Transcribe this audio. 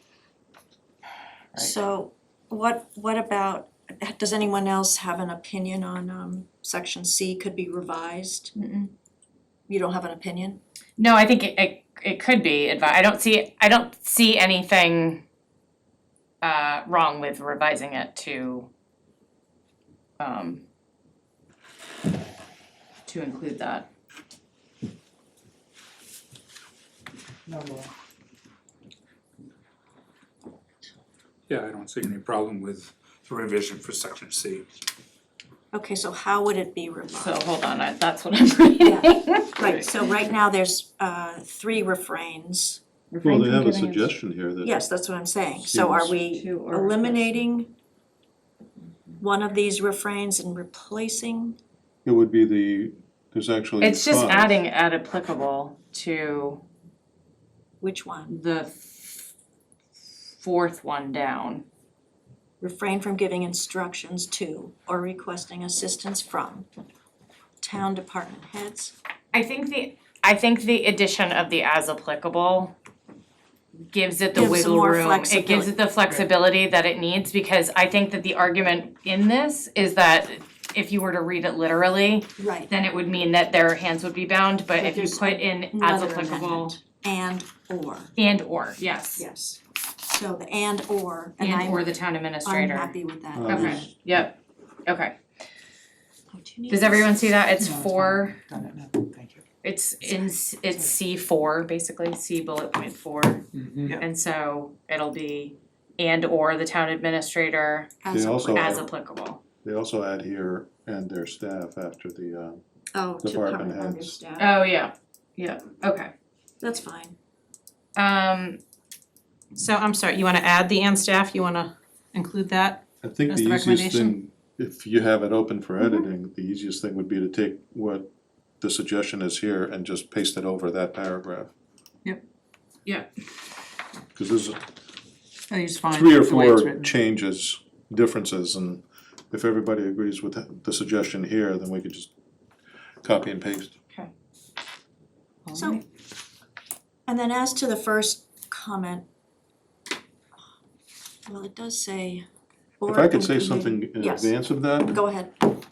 So what what about, does anyone else have an opinion on um section C could be revised? You don't have an opinion? No, I think it, it, it could be advi- I don't see, I don't see anything uh, wrong with revising it to um, to include that. No, Laura. Yeah, I don't see any problem with the revision for section C. Okay, so how would it be So revised? hold on, I, that's what I'm reading. Right, so right now there's uh three refrains. Well, they have a suggestion here that. Yes, that's what I'm saying. So are we Two or- eliminating one of these refrains and replacing? It would be the, there's actually. It's just five. adding at applicable to Which one? the f- fourth one down. Refrain from giving instructions to or requesting assistance from town department heads? I think the, I think the addition of the as applicable gives it the Gives some wiggle more room, it gives flexibility. it the flexibility that it needs, because I think that the argument in this is that if you were to read it literally, Right. then it would mean that their hands would be bound, but But if you there's put in as Another applicable amendment. And or, and or, yes, yes. So the and or, and and I'm, or the town I'm administrator. happy with that. Uh, Okay, yep, okay. Oh, do you need Does this? everyone see that? It's No, it's four. Done it, no, thank you. It's in, s- it's C four, basically, C bullet point four. Mm-hmm. Yeah. And so it'll be and or the town administrator As They also- applicable. as applicable. They also add here and their staff after the, um, Oh, department department under heads. staff, Oh, yeah, yeah, okay. that's fine. Um, So I'm sorry, you wanna add the and staff, you wanna include that? I think That's the the easiest recommendation. thing, if you have it open for editing, the easiest thing would be to take what the suggestion is here and just paste it over that paragraph. Yep. Yeah. Cause there's I think it's fine, three or the way it's four written. changes, differences, and if everybody agrees with the suggestion here, then we could just copy and paste. So, and then as to the first comment, well, it does say. If board I could and say committee- something in Yes. advance of that, Go ahead.